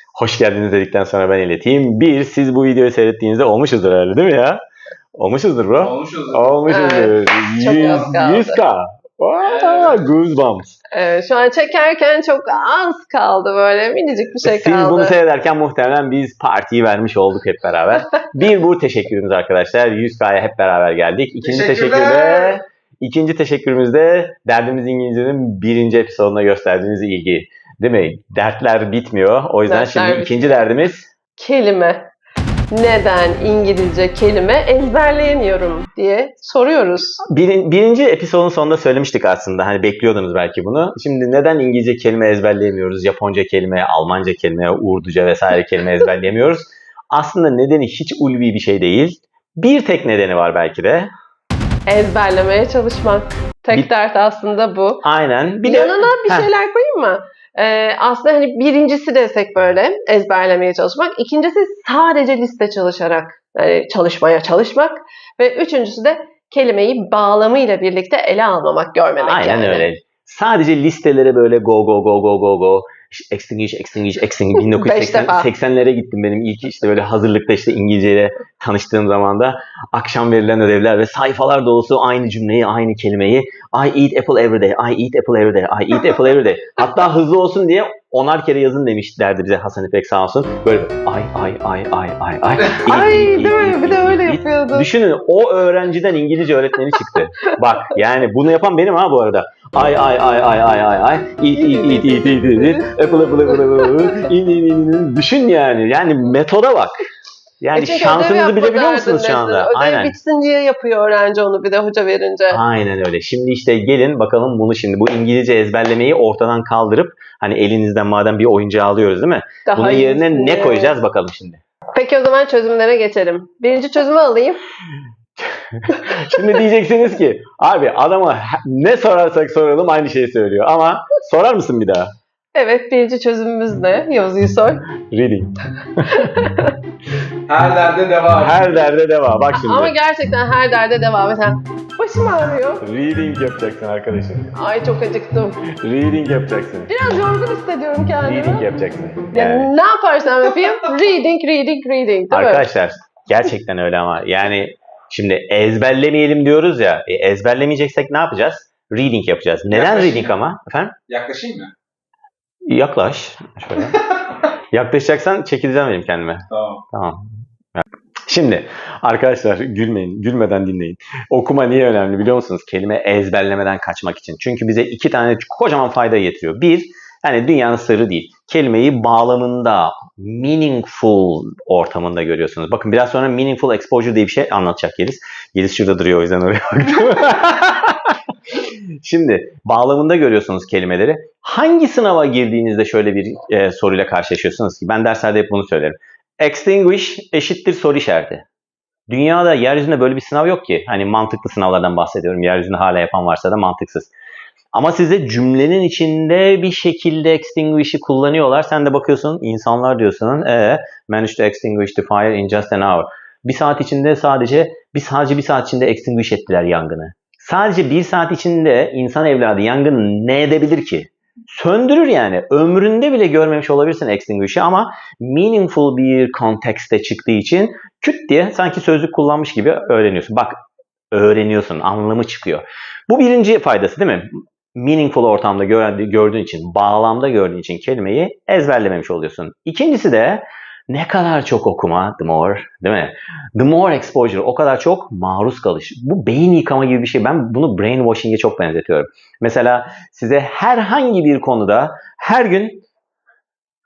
hoş geldiniz dedikten sonra ben ileteyim. Bir, siz bu videoyu seyrettiğinizde olmuşuzdur herhalde değil mi ya? Olmuşuzdur bro. Olmuşuz. Olmuşuzdur. çok 100, az kaldı. 100k. Wow, goosebumps. Ee, şu an çekerken çok az kaldı böyle minicik bir şey Siz kaldı. bunu seyrederken muhtemelen biz partiyi vermiş olduk hep beraber. bir bu teşekkürümüz arkadaşlar. 100k'ya hep beraber geldik. İkinci teşekkür Teşekkürler. de ikinci teşekkürümüz de Derdimiz İngilizce'nin birinci episoduna gösterdiğiniz ilgi. Değil mi? Dertler bitmiyor. O yüzden Dertler şimdi bitmiyor. ikinci derdimiz Kelime. Neden İngilizce kelime ezberleyemiyorum diye soruyoruz. Bir, birinci episodun sonunda söylemiştik aslında. Hani bekliyordunuz belki bunu. Şimdi neden İngilizce kelime ezberleyemiyoruz? Japonca kelime, Almanca kelime, Urduca vesaire kelime ezberleyemiyoruz? Aslında nedeni hiç ulvi bir şey değil. Bir tek nedeni var belki de. Ezberlemeye çalışmak. Tek Bir- dert aslında bu. Aynen. Bir de Yanına bir Heh. şeyler koyayım mı? Ee, aslında hani birincisi desek böyle ezberlemeye çalışmak. ikincisi sadece liste çalışarak yani çalışmaya çalışmak. Ve üçüncüsü de kelimeyi bağlamıyla birlikte ele almamak, görmemek aynen yani. öyle. Sadece listelere böyle go go go go go go extinguish extinguish extinguish Beş defa. 1980'lere gittim benim ilk işte böyle hazırlıkta işte İngilizceyle tanıştığım zaman da akşam verilen ödevler ve sayfalar dolusu aynı cümleyi aynı kelimeyi I eat apple every day I eat apple every day I eat apple every day hatta hızlı olsun diye onar kere yazın demişlerdi bize Hasan İpek sağ olsun böyle ay ay ay ay ay ay Ay değil mi? Bir de öyle yapıyordu. Düşünün o öğrenciden İngilizce öğretmeni çıktı. Bak yani bunu yapan benim ha bu arada. Ay ay ay ay ay ay ay. Eat eat eat eat eat eat. Apple apple apple apple. İn in in. Düşün yani. Yani metoda bak. Yani E şansınızı bilebiliyor musunuz şu anda? Ödev Aynen. bitsin diye yapıyor öğrenci onu bir de hoca verince. Aynen öyle. Şimdi işte gelin bakalım bunu şimdi bu İngilizce ezberlemeyi ortadan kaldırıp hani elinizden madem bir oyuncağı alıyoruz değil mi? Daha Bunun yerine ne koyacağız bakalım şimdi. Peki o zaman çözümlere geçelim. Birinci çözümü alayım. Şimdi diyeceksiniz ki abi adama ne sorarsak soralım aynı şeyi söylüyor ama sorar mısın bir daha? Evet birinci çözümümüz ne? Yavuz sor. Reading. Her derde devam. Her derde devam. Bak şimdi. Ama gerçekten her derde devam eden. Başım ağrıyor. Reading yapacaksın arkadaşım. Ay çok acıktım. Reading yapacaksın. Biraz yorgun hissediyorum Reading kendimi. yapacaksın. Yani Yani ne yaparsam yapayım reading, reading, reading değil mi? arkadaşlar gerçekten öyle ama yani şimdi ezberlemeyelim diyoruz ya. E, ezberlemeyeceksek ne yapacağız? Reading yapacağız. Neden Yaklaşık reading ya. ama? Efendim? Yaklaşayım mı? Yaklaş. Şöyle. Yaklaşacaksan çekileceğim benim kendime. Tamam. Tamam. Şimdi arkadaşlar gülmeyin, gülmeden dinleyin. Okuma niye önemli biliyor musunuz? Kelime ezberlemeden kaçmak için. Çünkü bize iki tane kocaman fayda getiriyor. Bir, yani dünyanın sırrı değil. Kelimeyi bağlamında, meaningful ortamında görüyorsunuz. Bakın biraz sonra meaningful exposure diye bir şey anlatacak Yeliz. Yeliz şurada duruyor o yüzden oraya baktım. Şimdi bağlamında görüyorsunuz kelimeleri. Hangi sınava girdiğinizde şöyle bir e, soruyla karşılaşıyorsunuz ki? Ben derslerde hep bunu söylerim. Extinguish eşittir soru işareti. Dünyada yeryüzünde böyle bir sınav yok ki. Hani mantıklı sınavlardan bahsediyorum. Yeryüzünde hala yapan varsa da mantıksız. Ama size cümlenin içinde bir şekilde extinguish'i kullanıyorlar. Sen de bakıyorsun insanlar diyorsun. E, managed to extinguish the fire in just an hour. Bir saat içinde sadece bir sadece bir saat içinde extinguish ettiler yangını. Sadece bir saat içinde insan evladı yangını ne edebilir ki? Söndürür yani. Ömründe bile görmemiş olabilirsin extinguish'i ama meaningful bir kontekste çıktığı için küt diye sanki sözlük kullanmış gibi öğreniyorsun. Bak öğreniyorsun, anlamı çıkıyor. Bu birinci faydası değil mi? Meaningful ortamda gör- gördüğün için, bağlamda gördüğün için kelimeyi ezberlememiş oluyorsun. İkincisi de ne kadar çok okuma, the more, değil mi? The more exposure, o kadar çok maruz kalış. Bu beyin yıkama gibi bir şey. Ben bunu brainwashing'e çok benzetiyorum. Mesela size herhangi bir konuda her gün